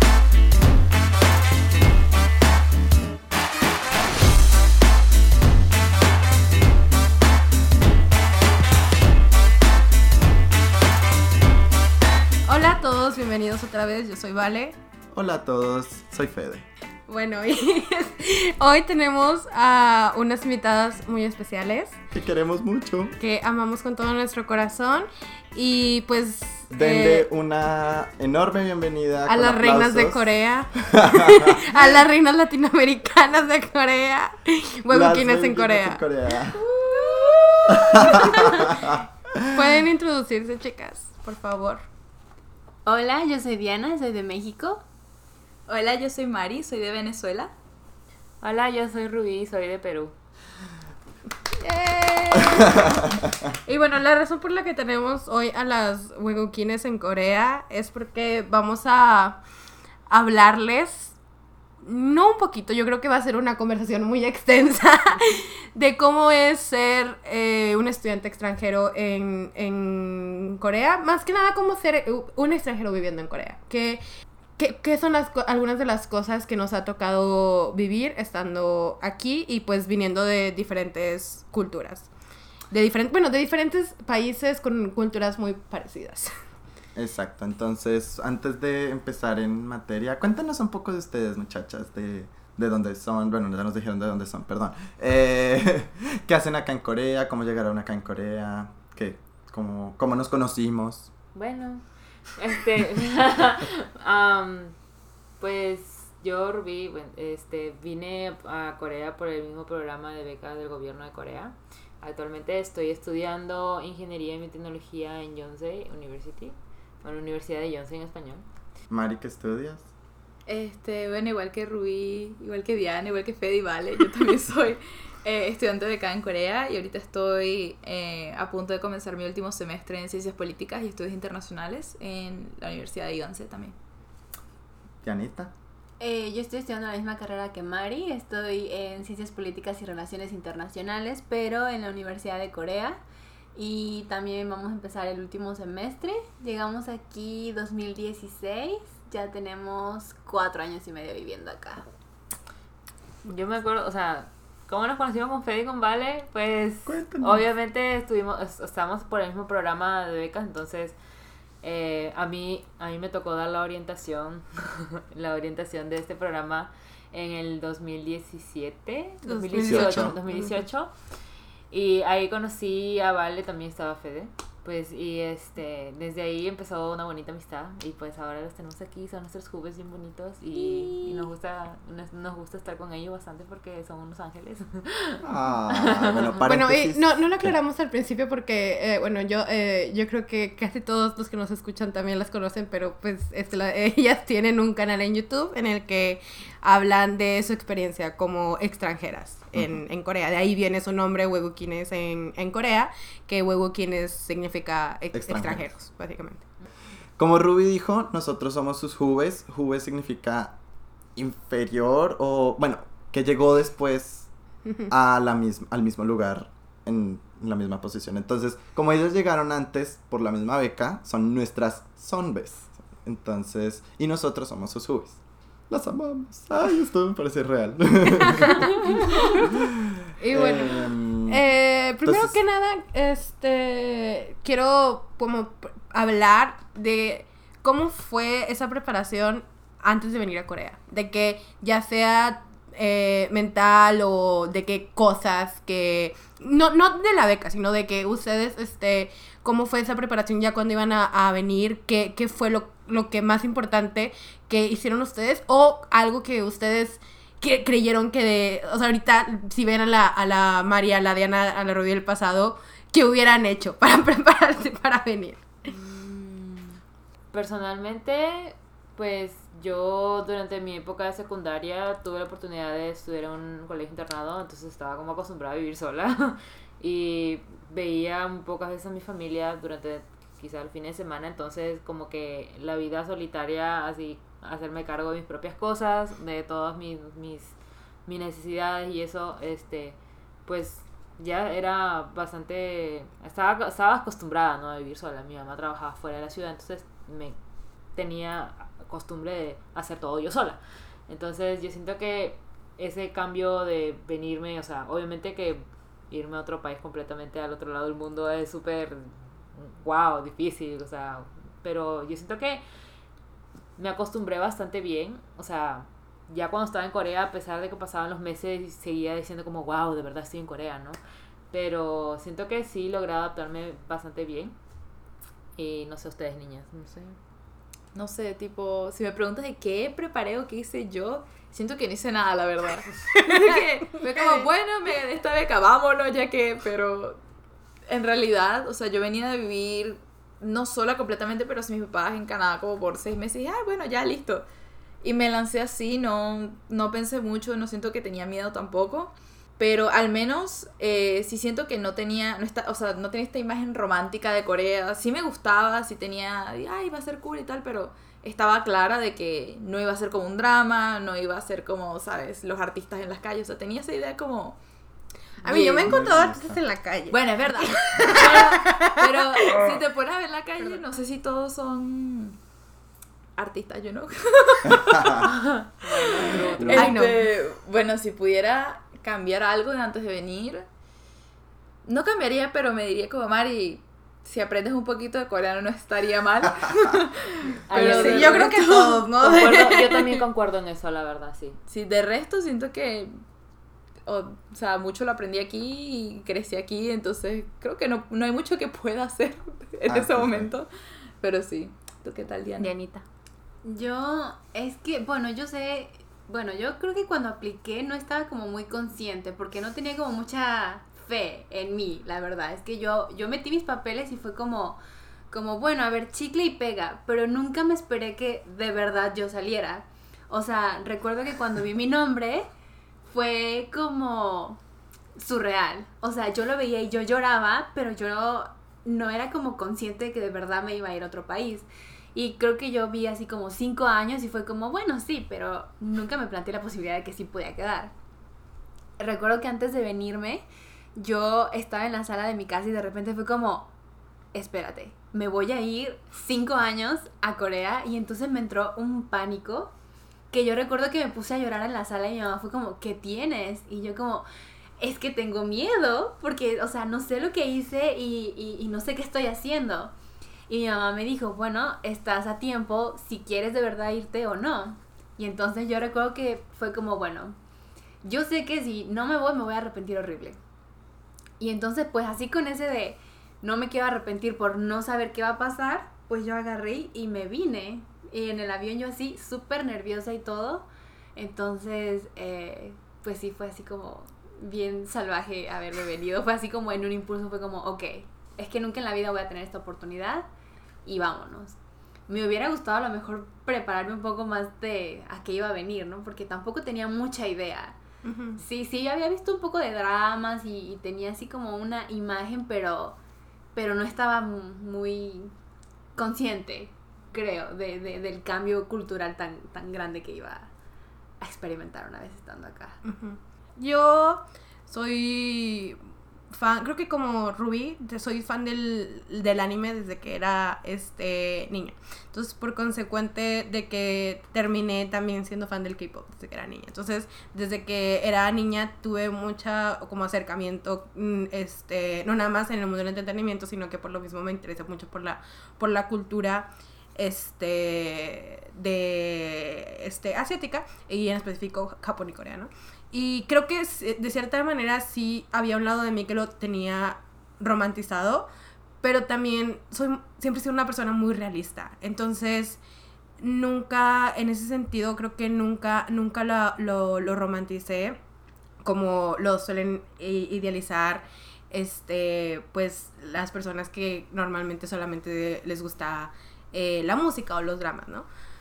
otra vez. Yo soy Vale. Hola a todos, soy Fede. Bueno, y hoy tenemos a unas invitadas muy especiales. Que queremos mucho. Que amamos con todo nuestro corazón. Y pues... Denle eh, una enorme bienvenida. A las reinas de Corea. a las reinas latinoamericanas de Corea. Huevuquines en Corea. En Corea. Pueden introducirse, chicas, por favor. Hola, yo soy Diana, soy de México. Hola, yo soy Mari, soy de Venezuela. Hola, yo soy Rubí, soy de Perú. y bueno, la razón por la que tenemos hoy a las Wegukines en Corea es porque vamos a hablarles, no un poquito, yo creo que va a ser una conversación muy extensa de cómo es ser eh, un estudiante extranjero en, en, Corea, más que nada cómo ser un extranjero viviendo en Corea, que ¿Qué, son las, algunas de las cosas que nos ha tocado vivir estando aquí y pues viniendo de diferentes culturas? De diferentes, bueno, de diferentes países con culturas muy parecidas. Exacto, entonces antes de empezar en materia, cuéntanos un poco de ustedes muchachas, de, de dónde son, bueno, ya nos dijeron de dónde son, perdón. Eh, ¿Qué hacen acá en Corea? ¿Cómo llegaron acá en Corea? ¿Qué? ¿Cómo, cómo nos conocimos? Bueno, este, pues yo, Rubí, este, vine a Corea por el mismo programa de becas del gobierno de Corea. Actualmente estoy estudiando ingeniería y tecnología en Yonsei University, en la Universidad de Yonsei en español. Mari, ¿qué estudias? Este, bueno, igual que Rubí, igual que Diana, igual que Fede y Vale, yo también soy eh, estudiante de acá en Corea y ahorita estoy eh, a punto de comenzar mi último semestre en Ciencias Políticas y Estudios Internacionales en la Universidad de Yonsei también. Dianita. Eh, yo estoy estudiando la misma carrera que Mari, estoy en Ciencias Políticas y Relaciones Internacionales, pero en la Universidad de Corea. Y también vamos a empezar el último semestre. Llegamos aquí 2016, ya tenemos cuatro años y medio viviendo acá. Yo me acuerdo, o sea, ¿Cómo nos conocimos con Fede y con Vale? Pues obviamente estuvimos, estamos por el mismo programa de becas, entonces eh, a mí a mí me tocó dar la orientación, la orientación de este programa en el 2017, 2018, 2018. Y ahí conocí a Vale, también estaba Fede. Pues y este, desde ahí empezó una bonita amistad y pues ahora los tenemos aquí, son nuestros jubes bien bonitos y, nos gusta nos, gusta estar con ellos bastante porque son unos ángeles. Ah, bueno, bueno no, no lo aclaramos al principio porque, eh, bueno, yo, eh, yo creo que casi todos los que nos escuchan también las conocen, pero pues este, ellas tienen un canal en YouTube en el que hablan de su experiencia como extranjeras en, en Corea. De ahí viene su nombre, Webukines en, en Corea, que Webukines significa extranjeros. básicamente. Como Ruby dijo, nosotros somos sus Jubes. Jubes significa inferior o, bueno, que llegó después a la misma, al mismo lugar en la misma posición. Entonces, como ellos llegaron antes por la misma beca, son nuestras sonbes. Entonces, y nosotros somos sus Jubes las amamos. Ay, esto me parece real. y bueno, em, eh, primero que nada, este, quiero como hablar de cómo fue esa preparación antes de venir a Corea. De que ya sea eh, mental o de qué cosas que... No, no de la beca, sino de que ustedes, este, cómo fue esa preparación ya cuando iban a, venir, qué, qué fue lo, lo que más importante que hicieron ustedes o algo que ustedes que creyeron que de, o sea, ahorita si ven a la, a la María, a la Diana, a la Rubí del pasado, ¿qué hubieran hecho para prepararse para venir? Mm, personalmente, pues yo durante mi época de secundaria tuve la oportunidad de estudiar en un colegio internado, entonces estaba como acostumbrada a vivir sola y veía pocas veces a mi familia durante quizá el fin de semana, entonces como que la vida solitaria, así hacerme cargo de mis propias cosas, de todas mis, mis, mis necesidades y eso, este, pues ya era bastante, estaba, estaba acostumbrada ¿no? a vivir sola, mi mamá trabajaba fuera de la ciudad, entonces me tenía costumbre de hacer todo yo sola. Entonces yo siento que ese cambio de venirme, o sea, obviamente que irme a otro país completamente al otro lado del mundo es súper wow, difícil, o sea, pero yo siento que me acostumbré bastante bien, o sea, ya cuando estaba en Corea, a pesar de que pasaban los meses, seguía diciendo como, wow, de verdad estoy en Corea, ¿no? Pero siento que sí logré adaptarme bastante bien. Y no sé ustedes, niñas, no sé. No sé, tipo, si me preguntas de qué preparé o qué hice yo, siento que no hice nada, la verdad. fue como, bueno, me esta beca, vámonos, ya que, pero en realidad, o sea, yo venía de vivir no sola completamente, pero sin mis papás en Canadá como por seis meses y, ah, bueno, ya, listo. Y me lancé así, no, no pensé mucho, no siento que tenía miedo tampoco. Pero al menos eh, sí siento que no tenía, no está, o sea, no tenía esta imagen romántica de Corea. Sí me gustaba, sí tenía, ay, va a ser cool y tal, pero estaba clara de que no iba a ser como un drama, no iba a ser como, ¿sabes? Los artistas en las calles. O sea, tenía esa idea como... A mí yo me he encontrado artistas en la calle. Bueno, es verdad. pero, si te pones a ver la calle, no sé si todos son artistas, yo no. Este, bueno, si pudiera cambiar algo de antes de venir, no cambiaría, pero me diría como Mari, si aprendes un poquito de coreano no estaría mal. pero sí, yo creo que todos, ¿no? yo también concuerdo en eso, la verdad, sí. Sí, de resto siento que, o, sea, mucho lo aprendí aquí y crecí aquí, entonces creo que no, no hay mucho que pueda hacer en ah, ese momento. Pero sí, ¿tú qué tal, Diana? Dianita. Yo, es que, bueno, yo sé, bueno, yo creo que cuando apliqué no estaba como muy consciente porque no tenía como mucha fe en mí, la verdad. Es que yo, yo metí mis papeles y fue como, como, bueno, a ver, chicle y pega, pero nunca me esperé que de verdad yo saliera. O sea, recuerdo que cuando vi mi nombre fue como surreal. O sea, yo lo veía y yo lloraba, pero yo no era como consciente de que de verdad me iba a ir a otro país. Y creo que yo vi así como cinco años y fue como, bueno, sí, pero nunca me planteé la posibilidad de que sí podía quedar. Recuerdo que antes de venirme, yo estaba en la sala de mi casa y de repente fue como, espérate, me voy a ir cinco años a Corea y entonces me entró un pánico que yo recuerdo que me puse a llorar en la sala y mi mamá fue como, ¿qué tienes? Y yo como, es que tengo miedo porque, o sea, no sé lo que hice y, y, no sé qué estoy haciendo. Y mi mamá me dijo, bueno, estás a tiempo si quieres de verdad irte o no. Y entonces yo recuerdo que fue como, bueno, yo sé que si no me voy me voy a arrepentir horrible. Y entonces pues así con ese de no me quiero arrepentir por no saber qué va a pasar, pues yo agarré y me vine. Y en el avión yo así, súper nerviosa y todo. Entonces, eh, pues sí, fue así como bien salvaje haberme venido. Fue así como en un impulso, fue como, ok, es que nunca en la vida voy a tener esta oportunidad y vámonos. Me hubiera gustado a lo mejor prepararme un poco más de a qué iba a venir, ¿no? Porque tampoco tenía mucha idea. Sí, sí, había visto un poco de dramas y, tenía así como una imagen, pero, pero no estaba muy consciente, creo, de, del cambio cultural tan, tan grande que iba a experimentar una vez estando acá. Yo soy fan, creo que como Ruby, soy fan del, del, anime desde que era este niña. Entonces, por consecuente de que terminé también siendo fan del K-pop desde que era niña. Entonces, desde que era niña tuve mucha como acercamiento mm, este no nada más en el mundo del entretenimiento, sino que por lo mismo me interesa mucho por la por la cultura este de este asiática y en específico japón y coreano. Y creo que de cierta manera sí había un lado de mí que lo tenía romantizado, pero también soy siempre he sido una persona muy realista. Entonces, nunca, en ese sentido, creo que nunca, nunca lo, lo, romanticé como lo suelen idealizar este pues las personas que normalmente solamente les gusta eh, la música o los dramas, ¿no?